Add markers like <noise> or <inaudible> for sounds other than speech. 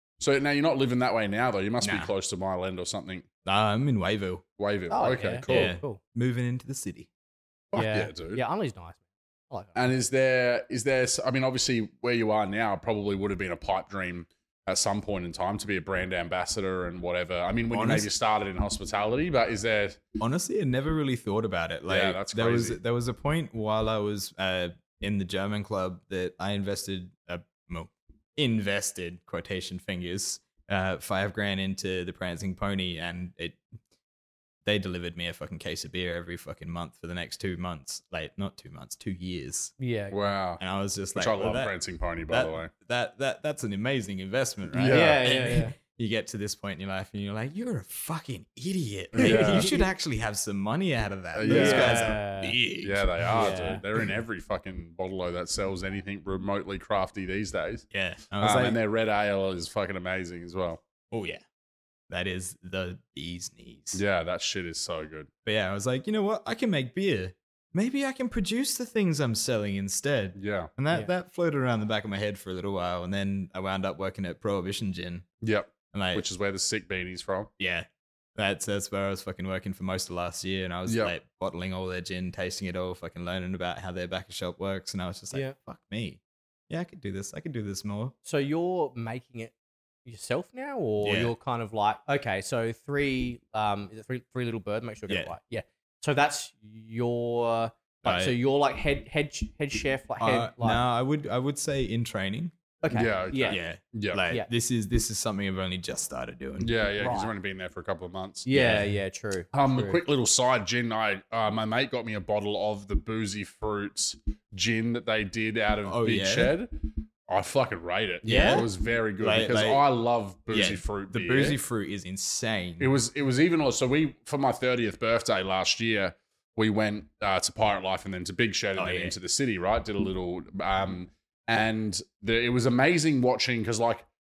So now you're not living that way now, though. You must be Nah. close to Mile End or something. Nah, I'm in Wayville, Wave it. Oh, okay, yeah. cool. Yeah. Cool. moving into the city. Fuck yeah. yeah. dude. Yeah. Unley's nice. I like her. And is there, is there, s- I mean, obviously where you are now probably would have been a pipe dream at some point in time to be a brand ambassador and whatever. I mean, when you Honest- maybe started in hospitality, but is there, Honestly, I never really thought about it. Like Yeah, that's there crazy. was there was a point while I was uh, in the German club that I invested uh, well, invested quotation fingers uh, five grand into the prancing pony, and it they delivered me a fucking case of beer every fucking month for the next two months. Like not two months, two years. Yeah. wow. And I was just Which like, I well, love that, Prancing Pony, by that, the way. that that that's an amazing investment, right? Yeah. Yeah, yeah, yeah. You get to this point in your life and you're like, you're a fucking idiot. Yeah. You should actually have some money out of that. <laughs> Yeah. Those guys are Yeah. big. Yeah, they are, Yeah. dude. They're in every fucking bottle that sells anything remotely crafty these days. Yeah. I was Um, like, and their red ale is fucking amazing as well. oh yeah, that is the bee's knees. Yeah, that shit is so good. But yeah, I was like, you know what? I can make beer. Maybe I can produce the things I'm selling instead. Yeah. And that, Yeah. that floated around the back of my head for a little while. And then I wound up working at Prohibition Gin. Yep. And like, Which is where the sick beanie's from. yeah, that's that's where I was fucking working for most of last year, and I was Yeah. like bottling all their gin, tasting it all, fucking learning about how their back of shop works, and I was just like, Yeah. fuck me, yeah, I could do this, I could do this more. So you're making it yourself now, or Yeah. you're kind of like okay, so three um is it three three little bird? Make sure I get it Yeah. right. Yeah. So that's your like, I- so you're like head head ch- head chef like head Uh, no, like I would I would say in training, okay Yeah, okay. yeah yeah yeah, Yeah. like Yeah. this is this is something I've only just started doing. yeah, yeah. Because Right. I've only been there for a couple of months. yeah, Yeah. true. Um, a true. quick little side gin. I uh, my mate got me a bottle of the boozy fruits gin that they did out of Oh, Big yeah? Shed. I fucking rate it. Yeah? it was very good Like- because like- I love boozy Yeah, fruit. The beer. boozy fruit is insane. It was it was even odd. So we for my thirtieth birthday last year, we went uh, to Pirate Life and then to Big Shed and Oh, then yeah. Mm. into the city. Right, did a little, um, and the, it was amazing watching because like